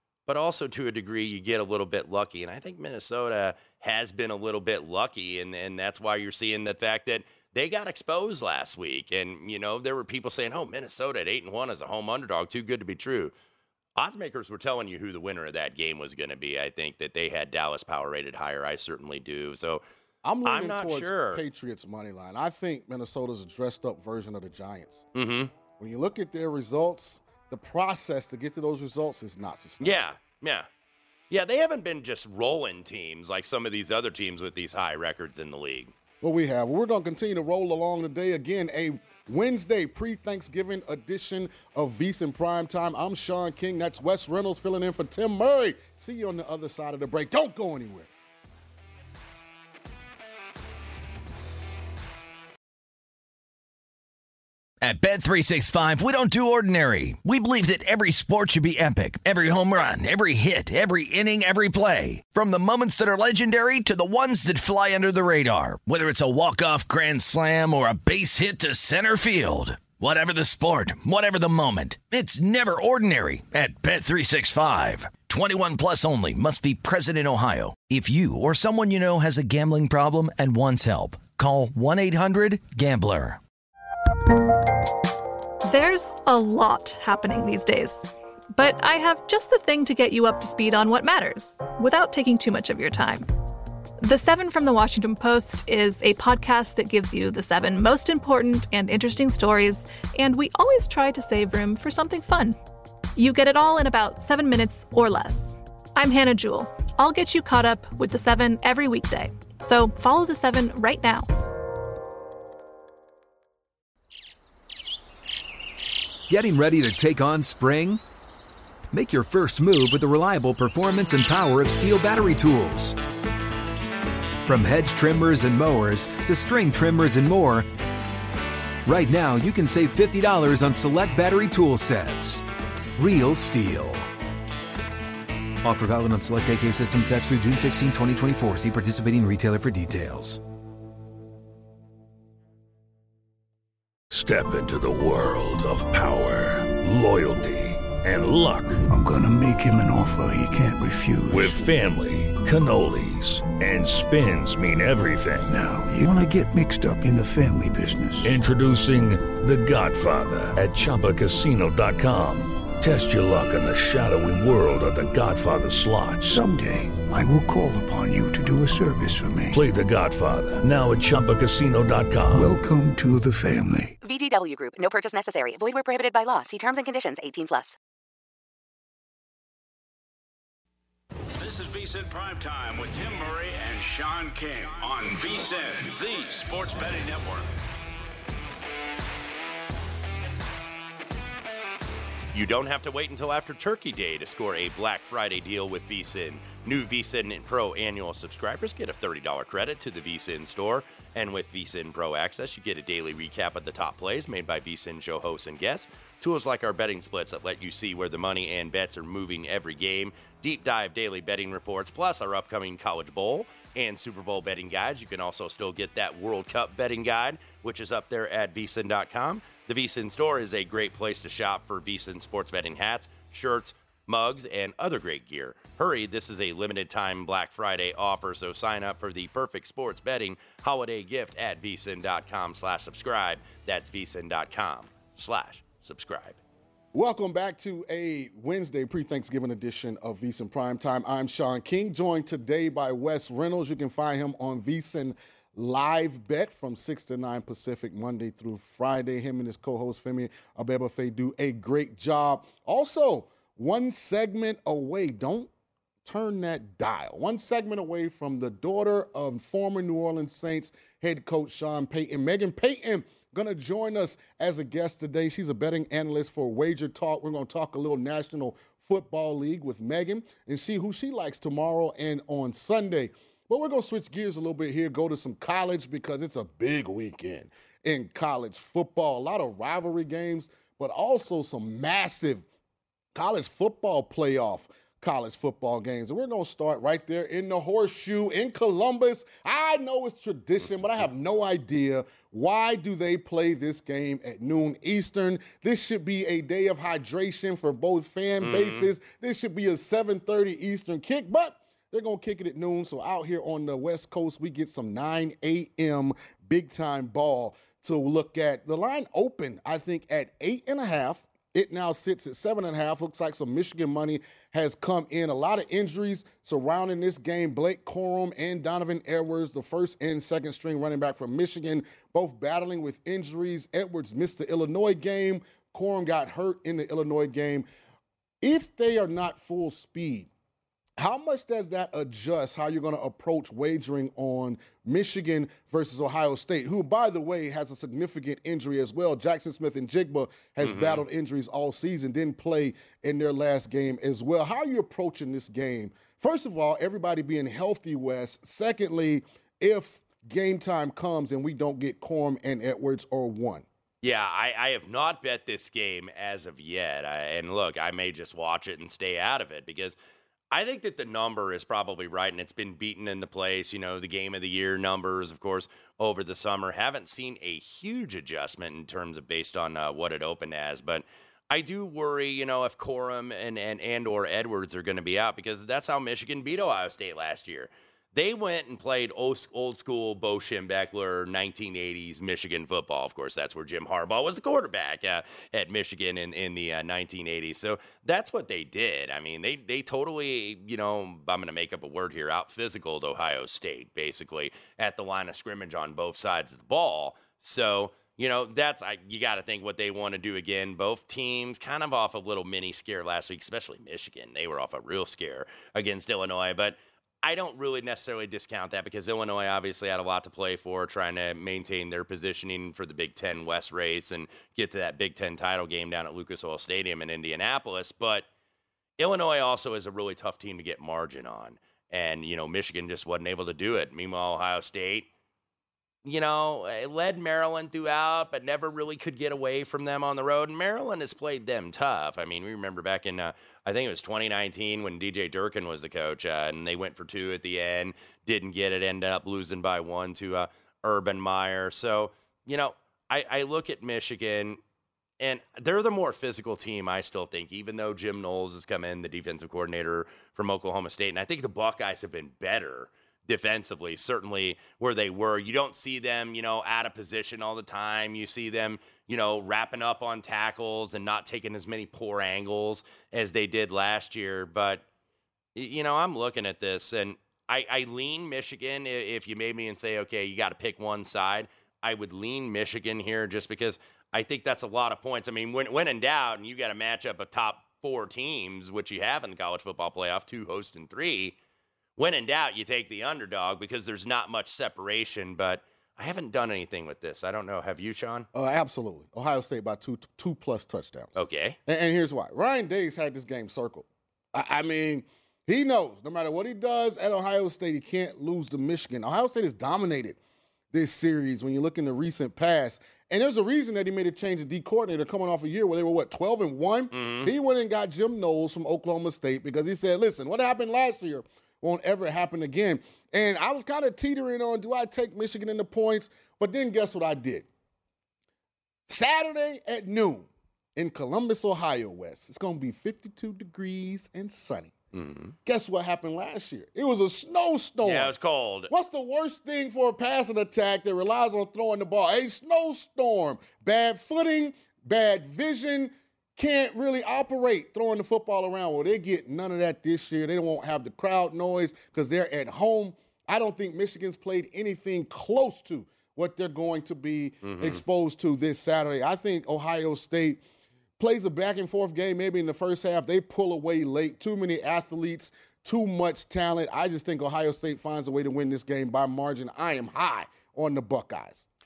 but also to a degree you get a little bit lucky. And I think Minnesota has been a little bit lucky, and, and that's why you're seeing the fact that they got exposed last week. And, you know, there were people saying, oh, Minnesota at 8 and 1 as a home underdog, too good to be true. Odds makers were telling you who the winner of that game was going to be. I think that they had Dallas power rated higher. I certainly do. So I'm leaning I'm not towards sure. Patriots money line. I think Minnesota's a dressed up version of the Giants. Mm-hmm. When you look at their results, the process to get to those results is not sustainable. Yeah, yeah. Yeah, they haven't been just rolling teams like some of these other teams with these high records in the league. Well, we have. We're going to continue to roll along today. Again, a Wednesday pre Thanksgiving edition of VSiN Prime Time. I'm Sean King. That's Wes Reynolds filling in for Tim Murray. See you on the other side of the break. Don't go anywhere. At Bet365, we don't do ordinary. We believe that every sport should be epic. Every home run, every hit, every inning, every play. From the moments that are legendary to the ones that fly under the radar. Whether it's a walk-off grand slam or a base hit to center field. Whatever the sport, whatever the moment. It's never ordinary at Bet365. 21 plus only must be present in Ohio. If you or someone you know has a gambling problem and wants help, call 1-800-GAMBLER. There's a lot happening these days, but I have just the thing to get you up to speed on what matters without taking too much of your time. The Seven from the Washington Post is a podcast that gives you the seven most important and interesting stories, and we always try to save room for something fun. You get it all in about seven minutes or less. I'm Hannah Jewell. I'll get you caught up with the seven every weekday So follow the 7 right now. Getting ready to take on spring? Make your first move with the reliable performance and power of steel battery tools. From hedge trimmers and mowers to string trimmers and more, right now you can save $50 on select battery tool sets. Real steel. Offer valid on select AK system sets through June 16, 2024. See participating retailer for details. Step into the world of power, loyalty, and luck. I'm gonna make him an offer he can't refuse. With family, cannolis, and spins mean everything. Now, you wanna get mixed up in the family business. Introducing The Godfather at ChumbaCasino.com. Test your luck in the shadowy world of The Godfather slot. Someday, I will call upon you to do a service for me. Play The Godfather now at ChumbaCasino.com. Welcome to the family. VGW Group. No purchase necessary. Void where prohibited by law. See terms and conditions. 18 plus. This is VSIN Primetime with Tim Murray and Sean King on VSIN, the Sports Betting Network. You don't have to wait until after Turkey Day to score a Black Friday deal with VSIN. New VSIN Pro annual subscribers get a $30 credit to the VSIN store. And with VSIN Pro Access, you get a daily recap of the top plays made by VSIN show hosts and guests. Tools like our betting splits that let you see where the money and bets are moving every game. Deep dive daily betting reports, plus our upcoming College Bowl and Super Bowl betting guides. You can also still get that World Cup betting guide, which is up there at VSIN.com. The VSIN store is a great place to shop for VSIN sports betting hats, shirts, mugs, and other great gear. Hurry, this is a limited time Black Friday offer, so sign up for the perfect sports betting holiday gift at vsin.com slash subscribe. That's vsin.com slash subscribe. Welcome back to a Wednesday pre-Thanksgiving edition of VSIN Primetime. I'm Sean King, joined today by Wes Reynolds. You can find him on VSIN live bet from 6 to 9 Pacific, Monday through Friday. Him and his co host, Femi Abebefe, do a great job. Also, one segment away. Don't turn that dial. One segment away from the daughter of former New Orleans Saints head coach Sean Payton. Megan Payton going to join us as a guest today. She's a betting analyst for Wager Talk. We're going to talk a little National Football League with Megan and see who she likes tomorrow and on Sunday. But we're going to switch gears a little bit here, go to some college because it's a big weekend in college football. A lot of rivalry games, but also some massive college football playoff college football games. And we're going to start right there in the horseshoe in Columbus. I know it's tradition, but I have no idea why do they play this game at noon Eastern. This should be a day of hydration for both fan mm-hmm. bases. This should be a 7:30 Eastern kick, but they're going to kick it at noon. So out here on the West Coast, we get some 9 a.m. big time ball to look at. The line open, I think, at eight and a half. It now sits at seven and a half. Looks like some Michigan money has come in. A lot of injuries surrounding this game. Blake Corum and Donovan Edwards, the first and second string running back from Michigan, both battling with injuries. Edwards missed the Illinois game. Corum got hurt in the Illinois game. If they are not full speed, how much does that adjust how you're going to approach wagering on Michigan versus Ohio State, who, by the way, has a significant injury as well? Jackson Smith-Njigba has mm-hmm. battled injuries all season, didn't play in their last game as well. How are you approaching this game? First of all, everybody being healthy, Wes. Secondly, if game time comes and we don't get Corum and Edwards or one. Yeah, I, I, have not bet this game as of yet. I, and look, I may just watch it and stay out of it because – I think that the number is probably right, and it's been beaten into place. You know, the game of the year numbers, of course, over the summer haven't seen a huge adjustment in terms of based on uh, what it opened as, but. I do worry, you know, if Corum and and and or Edwards are going to be out because that's how Michigan beat Ohio State last year. They went and played old, school Bo Schembechler 1980s Michigan football. Of course, that's where Jim Harbaugh was the quarterback uh, at Michigan in, in the uh, 1980s. So that's what they did. I mean, they, they totally, you know, I'm going to make up a word here, out physical Ohio State, basically, at the line of scrimmage on both sides of the ball. So, you know, that's I, you got to think what they want to do again. Both teams kind of off a little mini scare last week, especially Michigan. They were off a real scare against Illinois, but I don't really necessarily discount that because Illinois obviously had a lot to play for, trying to maintain their positioning for the Big Ten West race and get to that Big Ten title game down at Lucas Oil Stadium in Indianapolis. But Illinois also is a really tough team to get margin on. And, you know, Michigan just wasn't able to do it. Meanwhile, Ohio State, you know, led Maryland throughout, but never really could get away from them on the road. And Maryland has played them tough. I mean, we remember back in, uh, I think it was 2019 when DJ Durkin was the coach, uh, and they went for two at the end, didn't get it, ended up losing by one to uh, Urban Meyer. So, you know, I, I look at Michigan, and they're the more physical team, I still think, even though Jim Knowles has come in, the defensive coordinator from Oklahoma State. And I think the Buckeyes have been better defensively, certainly where they were. You don't see them, you know, out of position all the time. You see them, you know, wrapping up on tackles and not taking as many poor angles as they did last year. But, you know, I'm looking at this and I, I lean Michigan. If you made me and say, okay, you got to pick one side, I would lean Michigan here just because I think that's a lot of points. I mean, when, when in doubt and you got a matchup of top four teams, which you have in the college football playoff, two host and three, when in doubt, you take the underdog because there's not much separation. But I haven't done anything with this. I don't know. Have you, Sean? Uh, absolutely. Ohio State by two two plus touchdowns. Okay. And, and here's why. Ryan Day's had this game circled. I, I, mean, he knows no matter what he does at Ohio State, he can't lose to Michigan. Ohio State has dominated this series when you look in the recent past. And there's a reason that he made a change of D coordinator coming off a year where they were what 12 and one. Mm-hmm. He went and got Jim Knowles from Oklahoma State because he said, "Listen, what happened last year won't ever happen again. And I was kind of teetering on do I take Michigan in the points? But then guess what I did? Saturday at noon in Columbus, Ohio, Wes, it's going to be 52 degrees and sunny. Mm-hmm. Guess what happened last year? It was a snowstorm. Yeah, it was cold. What's the worst thing for a passing attack that relies on throwing the ball? A snowstorm. Bad footing, bad vision, can't really operate throwing the football around. Well, they get none of that this year. They won't have the crowd noise because they're at home. I don't think Michigan's played anything close to what they're going to be Mm-hmm. exposed to this Saturday. I think Ohio State plays a back and forth game maybe in the first half. They pull away late. Too many athletes, too much talent. I just think Ohio State finds a way to win this game by margin. I am high on the Buckeyes.